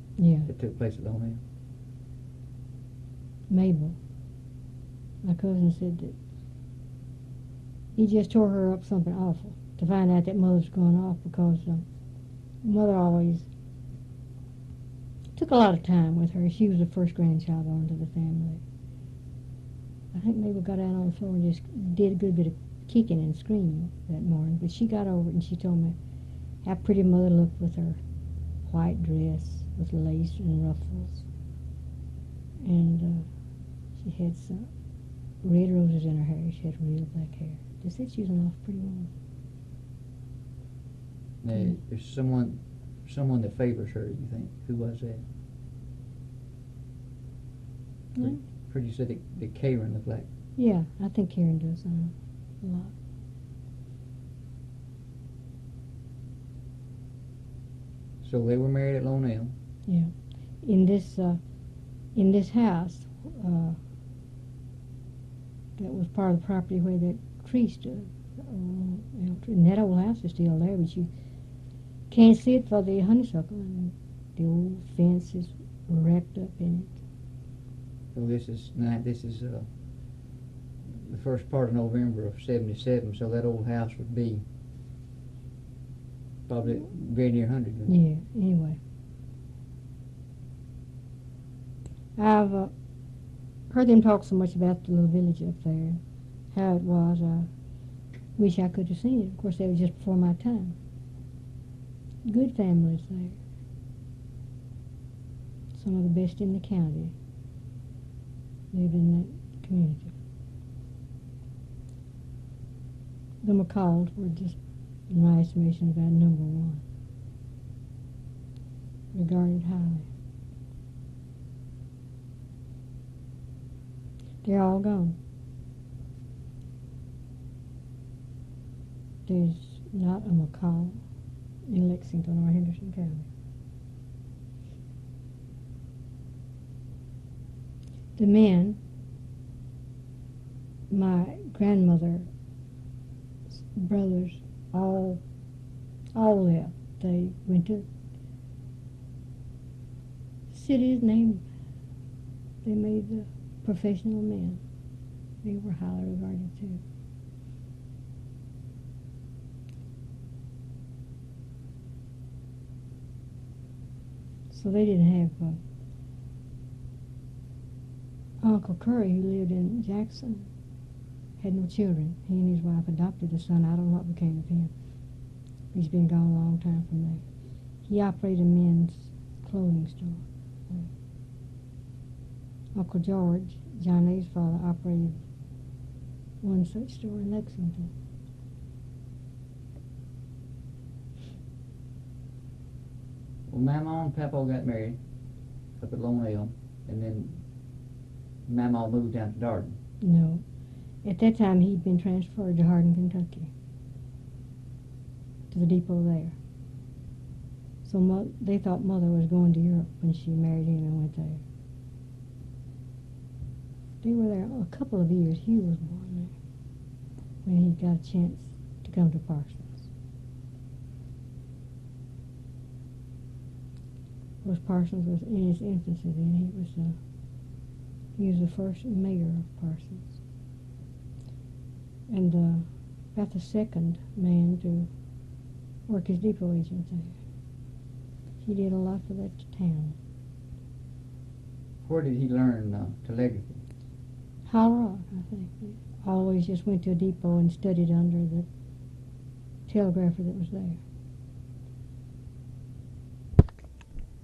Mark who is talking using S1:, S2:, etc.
S1: Yeah,
S2: that took place at Lone Elm.
S1: Mabel. My cousin said that he just tore her up something awful to find out that mother's gone off because uh, mother always took a lot of time with her. She was the first grandchild onto the family. I think Mabel got out on the floor and just did a good bit of kicking and screaming that morning, but she got over it and she told me how pretty mother looked with her white dress with lace and ruffles. And uh, she had some red roses in her hair. She had real black hair. They said she was an awful pretty woman.
S2: Now,
S1: Mm.
S2: there's someone, someone that favors her, you think? Who was that?
S1: Hmm?
S2: Pretty said that, that Karen looked like.
S1: Yeah, I think Karen does um, lot.
S2: So they were married at Lone Elm.
S1: In this uh, in this house, uh, that was part of the property where that tree stood. Uh, and that old house is still there, but you can't see it for the honeysuckle, and the old fence is wrapped up in it.
S2: So this is now this is uh, the first part of November of '77. So that old house would be probably very near hundred.
S1: Yeah, anyway. I've uh, heard them talk so much about the little village up there, how it was. I wish I could have seen it. Of course, that was just before my time. Good families there. Some of the best in the county lived in that community. The McCalls were just, in my estimation, about number one. Regarded highly. They're all gone. There's not a McCall in Lexington or Henderson County. The men, my grandmother's brothers, all all left. They went to cities named. They made the professional men. They were highly regarded too. So they didn't have uh, Uncle Curry, who lived in Jackson, had no children. He and his wife adopted a son. I don't know what became of him. He's been gone a long time from there. He operated a men's clothing store. Uncle George, John A's father, operated one such store in Lexington.
S2: Well, Mama and Papa got married up at Lone Elm, and then Mama moved down to Darden.
S1: No. At that time, he'd been transferred to Hardin, Kentucky, to the depot there. So mo- they thought mother was going to Europe when she married him and went there. They were there a couple of years. He was born there when he got a chance to come to Parsons. Of Parsons was in his infancy then. He was uh, he was the first mayor of Parsons and uh, about the second man to work his depot agent there. He did a lot for that town.
S2: Where did he learn uh, telegraphy?
S1: Hollow Rock, I think. He always just went to a depot and studied under the telegrapher that was there.